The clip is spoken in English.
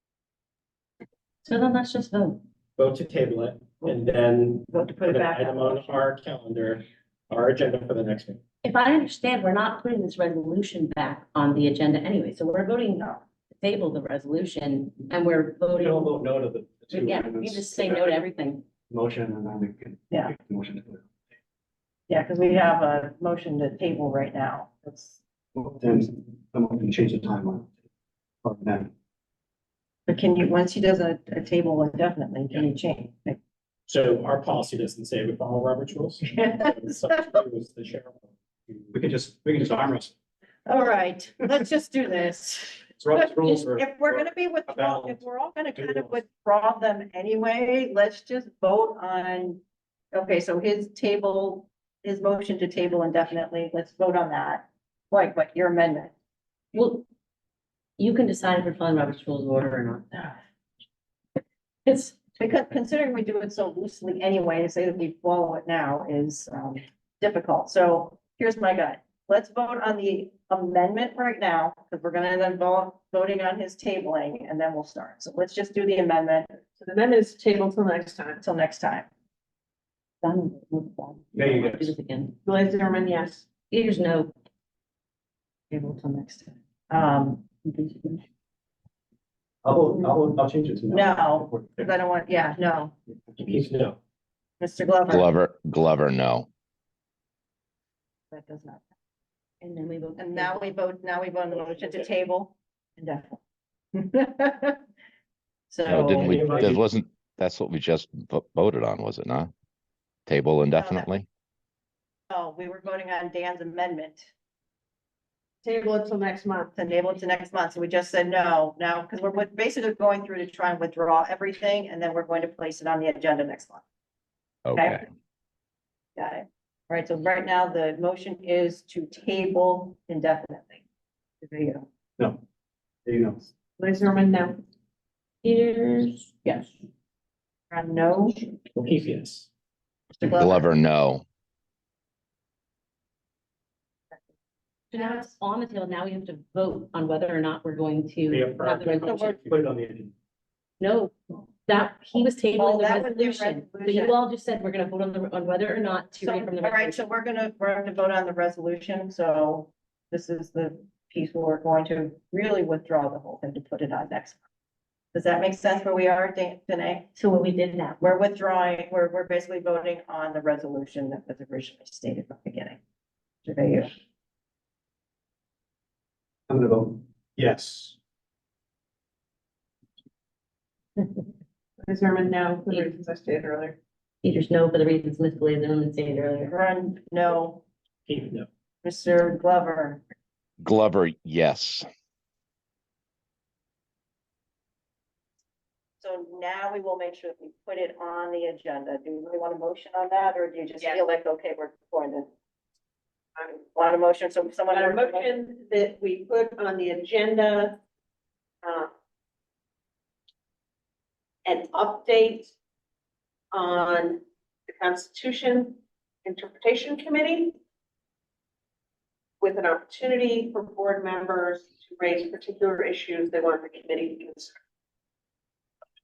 So then let's just vote. vote to table it and then vote to put put it an back. item on our calendar, our agenda for the next meeting. If I understand, we're not putting this resolution back on the agenda anyway, so we're voting to table the resolution and we're We can all voting. vote no to the. the two Yeah, we amendments. just say no to everything. Motion and then we can. Yeah. make the Motion. to it. Yeah, because we have a motion to table right now. It's, Then someone can change the timeline. Or then, but can you, once he does a, a table indefinitely, can you change? So our policy doesn't say we follow Robert's rules. So it was the sheriff. we can just, we can just arm wrestle. All right, let's just do this. It's Robert's rules are- If we're gonna be withdraw, if we're all gonna kind of withdraw them anyway, let's just vote on. Okay, so his table, his motion to table indefinitely, let's vote on that. Like, what, your amendment? Well, you can decide if you're following Robert's rules of order or not. It's, Because considering we do it so loosely anyway, to say that we follow it now is um difficult. So here's my gut. Let's vote on the amendment right now, because we're gonna end up vo- voting on his tabling and then we'll start. So let's just do the amendment So the amendment is tabled till next time. until next time. done. Move on. There you go. Do this again. Blaze Zimmerman, yes. Peters, no. Table till next time. Um, I'll, vote- I'll, vote- I'll change it to. No, because I don't want, yeah, no, He's no. Mr. Glover, Glover, Glover, no. that does not. And then we vote. And now we vote, now we vote on the motion to table indefinitely. No, Oh, didn't So, we, that wasn't, that's what we just vo- voted on, was it not? Table indefinitely? oh, we were voting on Dan's amendment. Table it till next month. to enable it to next month. So we just said no now, because we're with- basically going through to try and withdraw everything, and then we're going to place it on the agenda next month. Okay, Got it? All right, so right now, the motion is to table indefinitely. There you go. No. There you go. Blaze Zimmerman, no. Peters, Yes. And no, O'Keefe, yes. Mr. Glover, Glover, no. so now it's on the table. Now we have to vote on whether or not we're going We to. have have the resolution. Put it on the agenda. No, that, he was Oh, tabling that the was the resolution, but resolution. you all just said we're gonna vote on the, on whether or not to So, read from the all right, so resolution. we're gonna, we're gonna vote on the resolution, so this is the piece where we're going to really withdraw the whole thing to put it on next. month. Does that make sense where we are, Dan- Danae? So what we did now, We're withdrawing, we're, we're basically voting on the resolution that was originally stated from the beginning. Mr. Bayou, I'm gonna vote yes. Blaze Zimmerman, no, for the reasons I stated earlier. Peters no for the reasons Ms. Blazen and stated earlier. Run, no. O'Keefe, no. Mr. Glover, Glover, yes. so now we will make sure that we put it on the agenda. Do you really want a motion on that, or do you just feel like, okay, we're going to? Want a motion, so someone. Got a motion that we put on the agenda. uh, An update on the Constitution Interpretation Committee. With an opportunity for board members to raise particular issues they want the committee to consider.